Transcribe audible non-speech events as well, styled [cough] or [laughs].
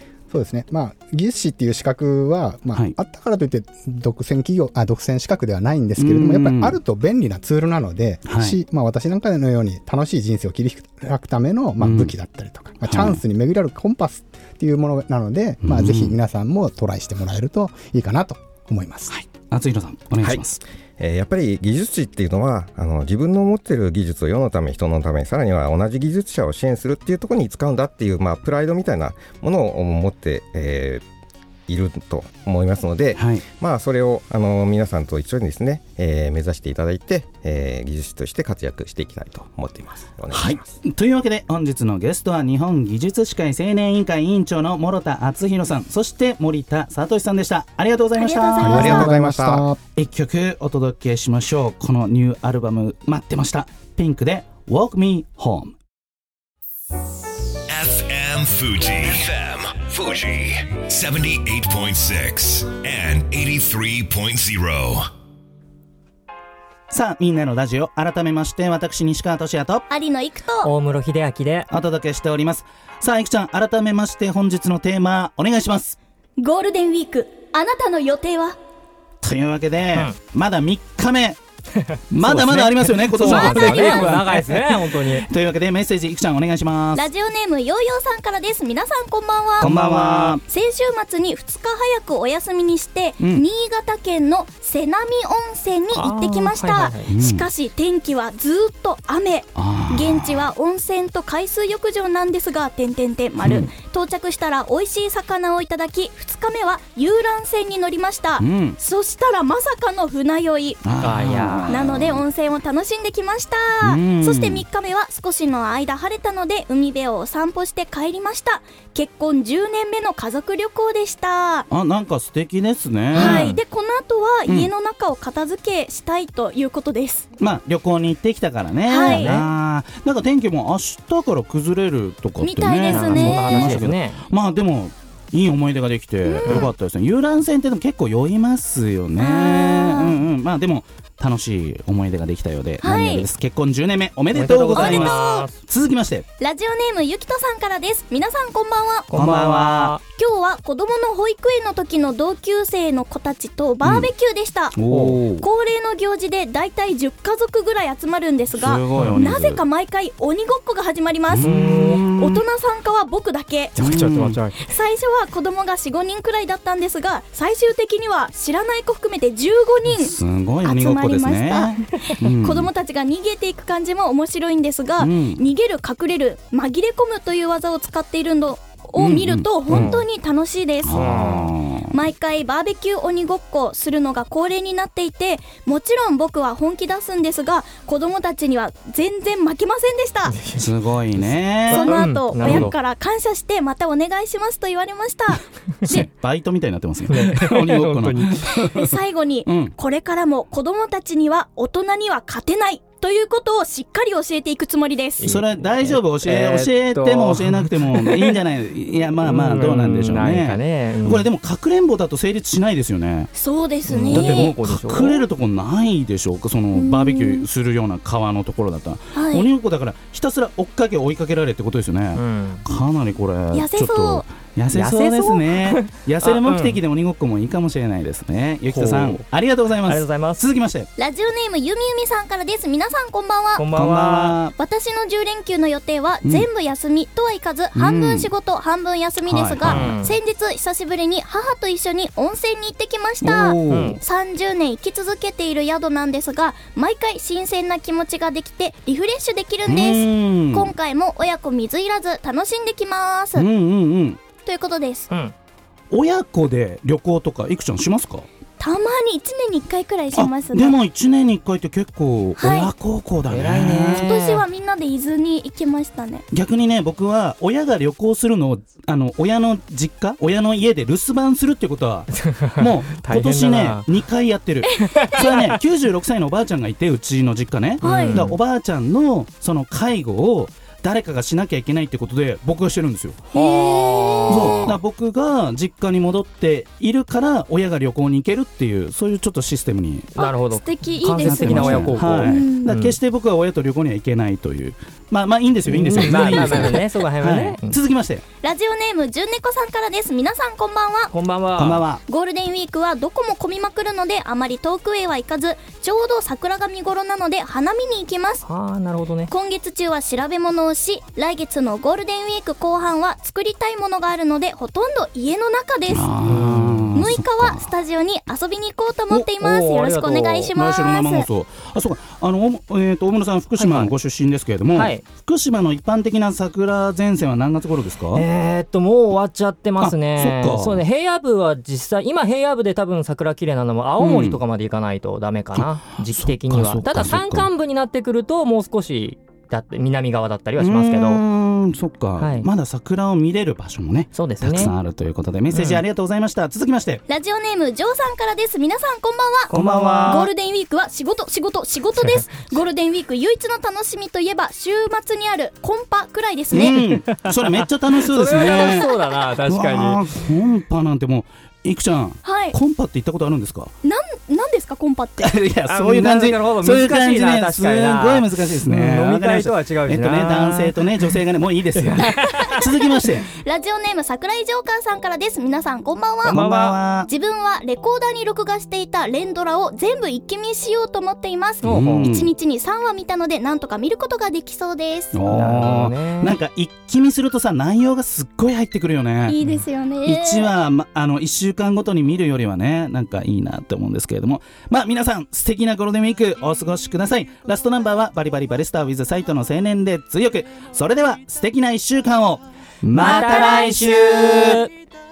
そうですね。まあ技術士っていう資格は、まあはいあったからといって独占企業あ独占資格ではないんですけれども、うやんっぱりあると便利なツールなので、はいしまあ私なんかのように楽しい人生を切り開くためのまあうん武器だったりとか、まあチャンスに巡り合うコンパスっていうものなので、まあぜひ皆さんもトライしてもらえるといいかなと思います。厚弘さんお願いします。えーやっぱり技術士っていうのはあの自分の持ってる技術を世のため人のためさらには同じ技術者を支援するっていうところに使うんだっていう、まあ、プライドみたいなものを持って、えーいると思いますので、はいまあ、それをあの皆さんと一緒にですね、えー目指していただいて、えー技術士として活躍していきたいと思っています。お願いはしいます。、というわけで本日のゲストは日本技術士会青年委員会委員長の諸田敦弘さんそして森田聡さんでしたありがとうございましたありがとうございましたありがとうございました。ありがとうございまし一曲お届けしましょうこのニューアルバム待ってましたピンクで「Walk Me Home」 FM Fuji. FM Fuji. 78.6 and 83.0. さあみんなのラジオ改めまして私西川俊也と有野行くと大室秀明でお届けしておりますさあいくちゃん改めまして本日のテーマお願いしますゴールデンウィークあなたの予定はというわけで、まだ3日 [laughs] 目まだまだありますよね今年そうはなんですよねまだあります長いです [laughs] ね本当にというわけでメッセージいくちゃんお願いしますラジオネームヨーヨーさんからです皆さんこんばんはこんばんは先週末に2日早くお休みにして、うん新潟県の瀬波温泉に行ってきました、あーはいはいはうんしかし天気はずーっと雨あー現地は温泉と海水浴場なんですが、点点点丸、到着したら美味しい魚をいただき、2日目は遊覧船に乗りました。うんそしたらまさかの船酔い。あーあいやなので温泉を楽しんできましたうんそして3日目は少しの間晴れたので海辺をお散歩して帰りました結婚10年目の家族旅行でしたあなんか素敵ですねはいでこの後はうん家の中を片付けしたいということです、まあ旅行に行ってきたからね、はいあーなんか天気も明日から崩れるとかってねみたいですねなんか聞きましたけどまあでもいい思い出ができてよかったですね、遊覧船ってでも結構酔いますよねうあーんうんまあでも楽しい思い出ができたようで、はい何よりです結婚10年目おめでとうございますす続きましてラジオネームゆきとさんからです皆さんこんばんはこんばんは今日は子供の保育園の時の同級生の子たちとバーベキューでした、おー恒例の行事でだいたい10家族ぐらい集まるんですがすごいお人数なぜか毎回鬼ごっこが始まります大人参加は僕だけた。ちょっと待って最初は子供が45人くらいだったんですが最終的には知らない子含めて15人すごい鬼ごっこです集まねり子供たちが逃げていく感じも面白いんですが、うん逃げる隠れる紛れ込むという技を使っているのを見ると本当に楽しいです、あー毎回バーベキュー鬼ごっこするのが恒例になっていてもちろん僕は本気出すんですが子供たちには全然負けませんで [laughs] したすごいね [laughs] その後、うんなるほど親から感謝してまたお願いしますと言われました [laughs] でバイトみたいになってますよ。鬼ごっこの。最後に、うんこれからも子供たちには大人には勝てないということをしっかり教えていくつもりですそれは大丈夫教え、えーっと教えても教えなくてもいいんじゃないいやまあまあどうなんでしょうなねんかねうんこれでもかくれんぼだと成立しないですよねそうですだってねもうこうでしょ隠れるとこないでしょうかそのバーベキューするような川のところだったら、はい鬼ごっこだからひたすら追っかけ追いかけられってことですよね、うんかなりこれ痩せそう痩せそうですね痩せる目的で鬼ごっこもいいかもしれないですね、ゆきとさほんうありがとうございあまりがとうすございます続きましてラジオネームゆみゆみさんからです皆さんこんばんはこんばんは私の10連休の予定はうん全部休みとはいかず、半分仕事、半分休みですが、はいはい先日久しぶりに母と一緒に温泉に行ってきまこしんばたんはおーうん30年生き続けている宿なんですが毎回新鮮な気持ちができてリフレッシュできるんですうん今回も親子水いらず楽しんできますうんうんうんということですうん親子で旅行とかいくちゃんしますかたまに1年に1回くらいしますあでねも1年に1回って結構はい親孝行だね,、偉いね今年はみんなで伊豆に行きましたね逆にね僕は親が旅行するのをあの親の実家親の家で留守番するってこと [laughs] はもう今大変だな年ね2回やって [laughs] るそれはね96歳のおばあちゃんがいてうちの実家ね、はいだからおばあちゃんのその介護を誰かがしなきゃいけないってことで僕がしてるんですよへそうだーから僕が実家に戻っているから親が旅行に行けるっていうそういうちょっとシステムになるほあど素敵いいです間接的ねな親孝行はいうんだから決して僕は親と旅行には行けないというまあまあいいんですよいいんですよ、うまあまあ全然いまいあんですよねそこら辺ははねい、続きましてラジオネームじゅんねこさんからです皆さんこんばんはこんばんはこんばんはゴールデンウィークはどこも混みまくるのであまり遠くへは行かずちょうど桜が見頃なので花見に行きますああなるほどね今月中は調べ物をし来月のゴールデンウィーク後半は作りたいものがあるのでほとんど家の中ですあー無6日はスタジオに遊びに行こうと思っています。おおよろしくお願いしま来す。週の生放送あそうかあのおもえーと大村さん福はい島はいご出身ですけれども、はい福島の一般的な桜前線は何月頃ですか、えー、っともう終わっちゃってますね。あそっかうね平野部は実際今平野部で多分桜綺麗なのは青森とかまで行かないとダメかな、時期的にそは。っかそっかただそっか山間部になってくるともう少しだって南側だったりはしますけうど。ーんそっか、はいまだ桜を見れる場所もねそうですたくねさ。んあるということでメッセージありがとうございました、続きましてラジオネームジョーさんからです。皆さんこんばんは。こんばんはゴールデンウィークは仕事仕事仕 [laughs] 事です。ゴールデンウィーク唯一の楽しみといえば週末にあるコンパくらいですね。うんそれめっちゃ楽しそうですそれは楽しねそうだな確かに。うわーコンパなんてもういくちゃんはい。コンパって言ったことあるんですかなんなんですかコンパって。 [laughs] いやあそういう感じなるほどそういう感じね難すしんごいない確かに難なしいですねうん飲み会とは違うしなわかりましたえっとね男性と [laughs] ね女性がねもういいですよ続きまして [laughs] ラジオネーム桜井ジョーカーさんからです。皆さんこんばんは。こんばんは自分はレコーダーに録画していた連ドラを全部一気見しようと思っています。ほうほううん一日に3話見たのでなんとか見ることができそうです。おーなるほどねなんか一気見するとさ内容がすっごい入ってくるよねいいですよね。 1話、ま、あの1週間ごとに見るよりはねなんかいいなって思うんですけれどもまあ皆さん素敵なゴールデンウィークお過ごしくださいラストナンバーはバリバリバリスター with サイトの青年で強くそれでは素敵な1週間をまた来週